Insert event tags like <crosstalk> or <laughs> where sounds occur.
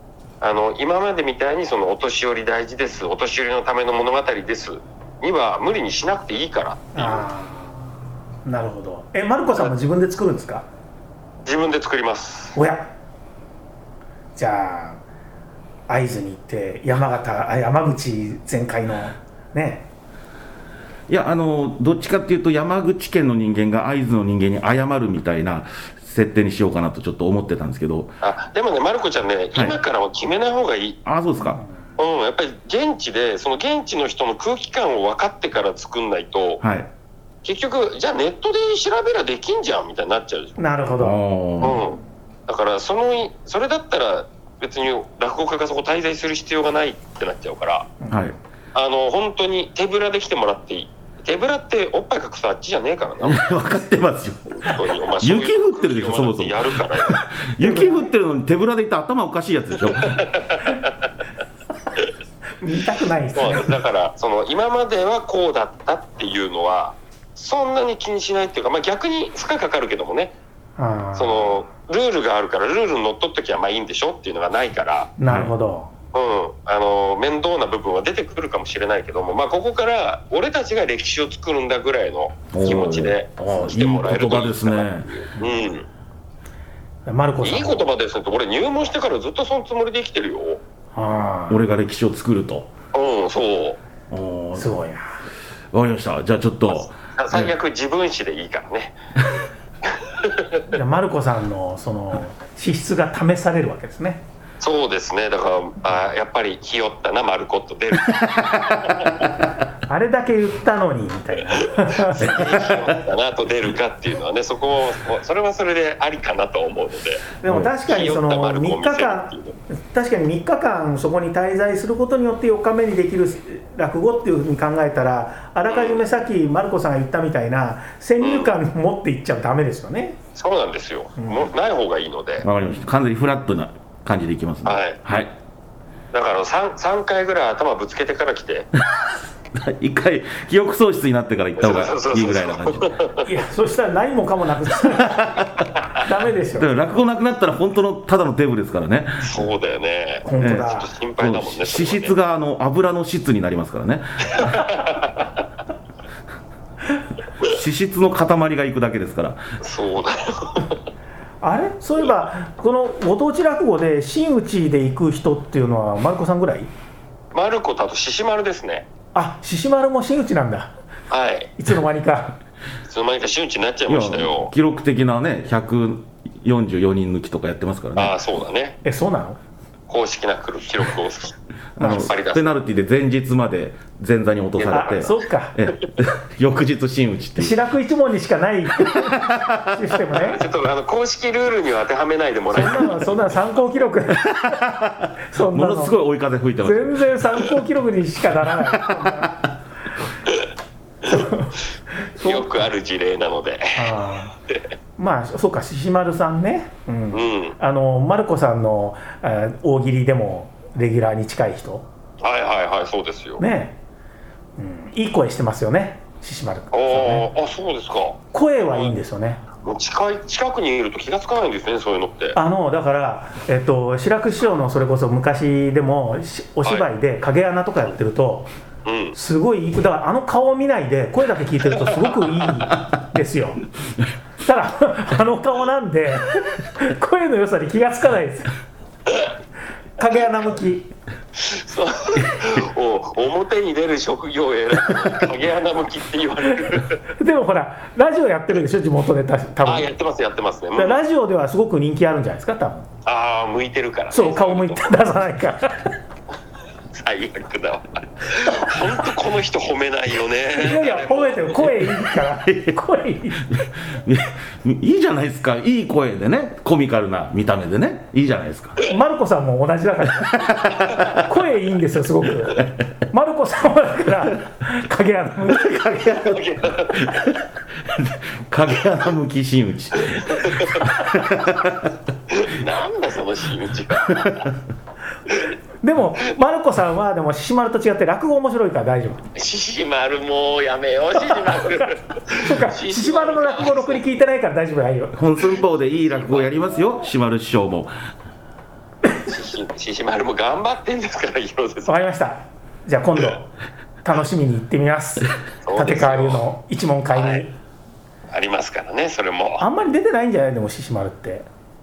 あの今までみたいにそのお年寄り大事ですお年寄りのための物語ですには無理にしなくていいからっていうああなるほどえマルコさんも自分で作るんですか自分で作りますおやじゃあ会津に行って山形あ山口全開のねいやあの、どっちかっていうと、山口県の人間が会津の人間に謝るみたいな設定にしようかなとちょっと思ってたんですけど、あでもねまる子ちゃんねはい今からは決めない方がいい、あそうですか、うんやっぱり現地でその現地の人の空気感を分かってから作んないとはい、結局じゃあネットで調べりゃできんじゃんみたいになっちゃうじゃんなるほあどーうん、だからそのそれだったら別に落語家がそこ滞在する必要がないってなっちゃうからはい、 <laughs> あの本当に手ぶらで来てもらっていい手ぶらっておっぱい隠すあっちじゃねえか <laughs> らな分かってますよ。本当にお前雪降ってるでしょそもそもやるからよ雪降ってるのに手ぶらで行った頭おかしいやつでしょ。見たくないですそうねなんですだからその今まではこうだったっていうのはそんなに気にしないっていうか、まあ、逆に負荷かかるけどもねあーそのルールがあるからルールにのっとっときゃまあいいんでしょっていうのがないからなるほど、うん、あの面倒な部分は出てくるかもしれないけども、まあ、ここから俺たちが歴史を作るんだぐらいの <laughs> 気持ちでおーしてもらえいいる言と葉ですかなね。うん、マルコさんいい言葉ですねって俺入門してからずっとそのつもりで生きてるよあ俺が歴史を作ると。うんそうおーあすごいなわかりました。じゃあちょっと、さ最悪自分史でいいからねじゃあマルコさんのその資質が試されるわけですねそうですねだからあやっぱりひよったな丸コット出るひあれだけ言ったのにみたいなよったなと出るかっていうのはねそこをそれはそれでありかなと思うのででも確かにそのひよった丸3子日を見せるっ間ていうの確かに3日間そこに滞在することによって4日目にできる落語っていうふうに考えたらあらかじめさっきマルコさんが言ったみたいな先入観持っていっちゃダメですよね、そうなんですよ、もうない方がいいのでわかりました。完全にフラットな感じでいきますね。はいはい。 <laughs> だから 3, 3回ぐらい頭ぶつけてから来て一回、記憶喪失になってから行った方がいいぐらいな感じ。そだうかいやそしたら何もかもなくしたら <laughs> ダメでしょら落語なくなったら本当のただのデブですからね。そうだよね本当ちょだっと心配だもんね脂そこね質があの油の質になりますから <laughs> ね脂質の塊がいくだけですからそうだよあれそういえばこのご当地落語で真打ちで行く人っていうのはマルコさんぐらいマルコとあと獅子丸ですねあ獅子丸も真打ちなんだはいいつの間 <laughs> にかいつの間にか瞬時になっちゃいましたよ記録的なね144人抜きとかやってますからあねあそうだねえそうなの公式な記録を引あのっ張り出ペす。ナルティで前日まで前座に落とさあれて、そうか <laughs> ええ翌日、真打ちっていう、 <laughs> 白く一問にしかな <laughs> いシステムねちょっとあの公式ルールには当てはめないでもらえそんなのはそんなの参考記 <laughs> 録そんもなののすごい追い風吹いてました、全然参考記録にしかならないるよくある事例なので。あーまあそうか獅子丸さんね、うんうん。あのマルコさんの、えー大喜利でもレギュラーに近い人はいはいはい、そうですよ。ね、うん、いい声してますよね獅子丸君、ああ、ね、あ、そうですか。声はいいんですよねもう近い、近くにいると気がつかないんですね、そういうのって。あのだから、えっと、白く師匠のそれこそ昔でもしお芝居で影穴とかやってると、うん。 <laughs> すごいいいだからあの顔を見ないで声だけ聞いてるとすごくいいですよただあの顔なんで声の良さに気がつかないです影穴向きそうお表に出る職業を選ぶ影穴向きって言われる。でもほらラジオやってるでしょ地元でた多ああ、やっ分てます、やってますね。うだんからラジオではすごく人気あるんじゃないですか多分ああ、向いてるから、ね。そう顔向いて出さないから <laughs> 最悪だわ。本当この人褒めないよね。 <laughs> いやいや褒めてる声いいから声いいいいじゃないですか、いい声でね、コミカルな見た目でね、いいじゃないですか。マルコさんも同じだから声いいんですよすごくマルコさんはだから影穴向き影穴向き影穴向き真打ちなんだその真打ちは。でも、マルコさんは、でも、獅子丸と違って、落語面白いから大丈夫。獅子丸もうやめよう、獅子丸。 <laughs> そっか、獅子丸の落語、ろくに聞いてないから大丈夫だよ。本寸法でいい落語やりますよ島る師匠も獅子獅子丸も頑張ってんですから、広瀬さんわかりました。じゃあ、今度、楽しみに行ってみます。そうで立すよ川流の一問会に。はいありますからね、それも。あんまり出てないんじゃないでも、獅子丸って。